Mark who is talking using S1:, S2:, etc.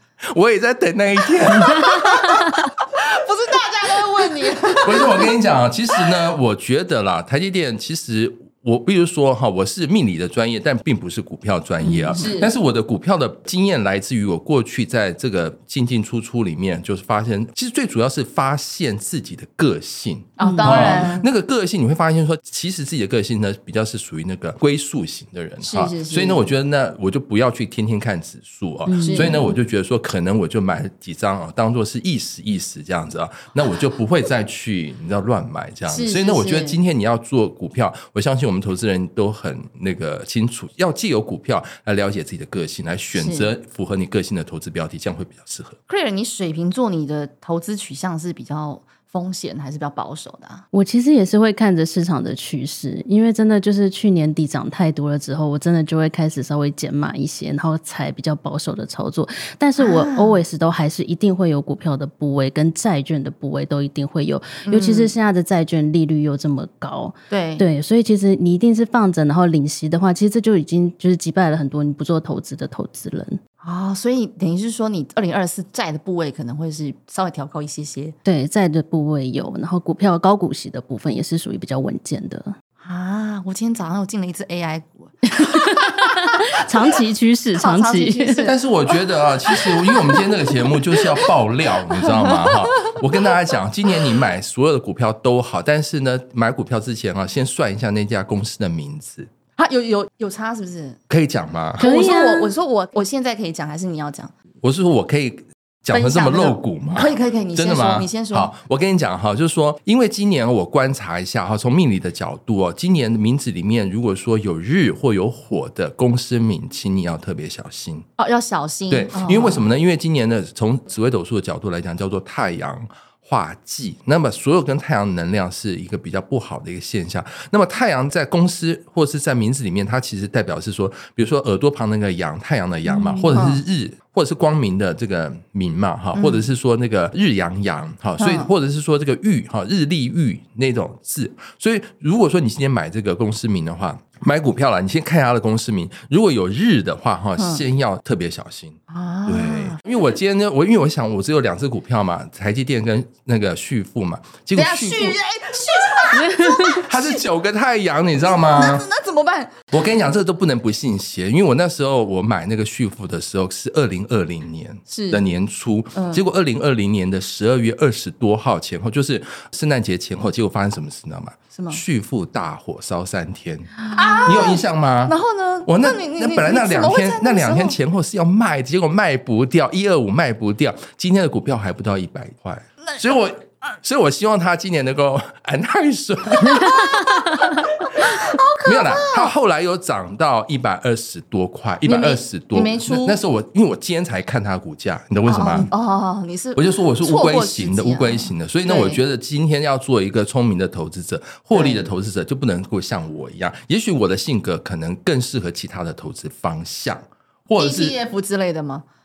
S1: 我也在等那一天。
S2: 不是大家都会问你，
S1: 不是，我跟你讲啊，其实呢，我觉得啦，台积电其实。我比如说哈，我是命理的专业，但并不是股票专业啊。
S2: 是
S1: 但是我的股票的经验来自于我过去在这个进进出出里面，就是发现，其实最主要是发现自己的个性。
S2: 哦，当
S1: 哦
S2: 然，
S1: 那个个性你会发现说，其实自己的个性呢，比较是属于那个归宿型的人
S2: 是是是
S1: 所以呢，我觉得那我就不要去天天看指数啊、
S3: 嗯
S1: 所以呢，我就觉得说，可能我就买几张啊，当做是意识意识这样子啊，那我就不会再去你知道乱买这样子。
S2: 是
S1: 所以呢，
S2: 是
S1: 我觉得
S2: 是
S1: 今天你要做股票，我相信我们投资人都很那个清楚，要借由股票来了解自己的个性，来选择符合你个性的投资标的，这样会比较适合。
S2: Clear，你水瓶座你的投资取向是比较风险还是比较保守的、啊？
S3: 我其实也是会看着市场的趋势，因为真的就是去年底涨太多了之后，我真的就会开始稍微减码一些，然后采比较保守的操作。但是我
S2: 啊
S3: always 都还是一定会有股票的部位跟债券的部位都一定会有，
S2: 嗯
S3: 尤其是现在的债券利率又这么高，
S2: 对
S3: 对，所以其实你一定是放着，然后领息的话，其实这就已经就是击败了很多你不做投资的投资人。
S2: 啊、所以等于是说你二零二四债的部位可能会是稍微调高一些些
S3: 对，债的部位有，然后股票高股息的部分也是属于比较稳健的
S2: 啊。我今天早上又进了一只 AI 股，
S3: 长期趋势，长期。
S2: 哦 趋势
S1: 但是我觉得 啊，其实因为我们今天这个节目就是要爆料，你知道吗？哈，我跟大家讲，今年你买所有的股票都好，但是呢，买股票之前啊，先算一下那家公司的名字，
S2: 啊，有有有差是不是？
S1: 可以讲吗？
S3: 可以啊
S2: 我说我我说我我现在可以讲还是你要讲？
S1: 我是说我可以讲的这么露骨吗？
S2: 可以可以可以，你
S1: 真的
S2: 先
S1: 吗
S2: 说，？你先说
S1: 好。，我跟你讲哈，就是说，因为今年我观察一下哈，从命理的角度哦，今年的名字里面如果说有日或有火的公司名，请你要特别小心。
S2: 哦，要小心。
S1: 对
S2: 哦，
S1: 因为为什么呢？因为今年的从紫微斗数的角度来讲，叫做太阳。化忌，那么所有跟太阳能量是一个比较不好的一个现象。那么太阳在公司或是在名字里面，它其实代表是说，比如说耳朵旁那个阳，太阳的阳
S2: 嗯
S1: 嘛，或者是日，
S2: 哦
S1: 或者是光明的这个明嘛，哈，或者是说那个日阳阳，哈，所以
S2: 嗯
S1: 或者是说这个玉哈，日历玉那种字。所以如果说你今天买这个公司名的话，买股票了，你先看一下它的公司名，如果有日的话，哈，
S2: 嗯
S1: 先要特别小心。
S2: 啊，
S1: 对，因为我今天呢，我因为我想我只有两只股票嘛，台积电跟那个旭富嘛，结
S2: 等
S1: 果
S2: 一下
S1: 旭
S2: 续
S1: 富
S2: 哎续，
S1: 它是九个太阳，你知道吗？
S2: 那怎么办？
S1: 我跟你讲，这都不能不信邪，因为我那时候我买那个旭富的时候是二零二零年
S2: 是
S1: 的年初，
S2: 嗯
S1: 结果二零二零年的十二月二十多号前后，就是圣诞节前后，结果发生什么事你知道吗？
S2: 什么啊
S1: 旭富大火烧三天你有印象吗？
S2: 然后呢？
S1: 我那
S2: 你你
S1: 那
S2: 你
S1: 本来
S2: 你
S1: 那
S2: 怎
S1: 两
S2: 么会
S1: 天
S2: 在
S1: 那
S2: 个
S1: 两
S2: 时
S1: 天
S2: 候
S1: 前后是要卖，结果卖不掉，一二五卖不掉，今天的股票还不到一百块，所以我
S2: 嗯
S1: 所以我希望他今年能够 安泰 水。没有啦，它后来有涨到一百二十多块，一
S2: 没
S1: 百二十多。
S2: 你没出
S1: 那那时候我因为我今天才看它的股价，你懂为什么吗？
S2: 哦哦，哦你是
S1: 我就说我是乌龟型的，
S2: 错过时机啊
S1: 乌龟型的，所以呢，
S2: 对
S1: 我觉得今天要做一个聪明的投资者，获利的投资者，就不能够像我一样。也许我的性格可能更适合其他的投资方向，或者是
S2: ETF E 之类的吗？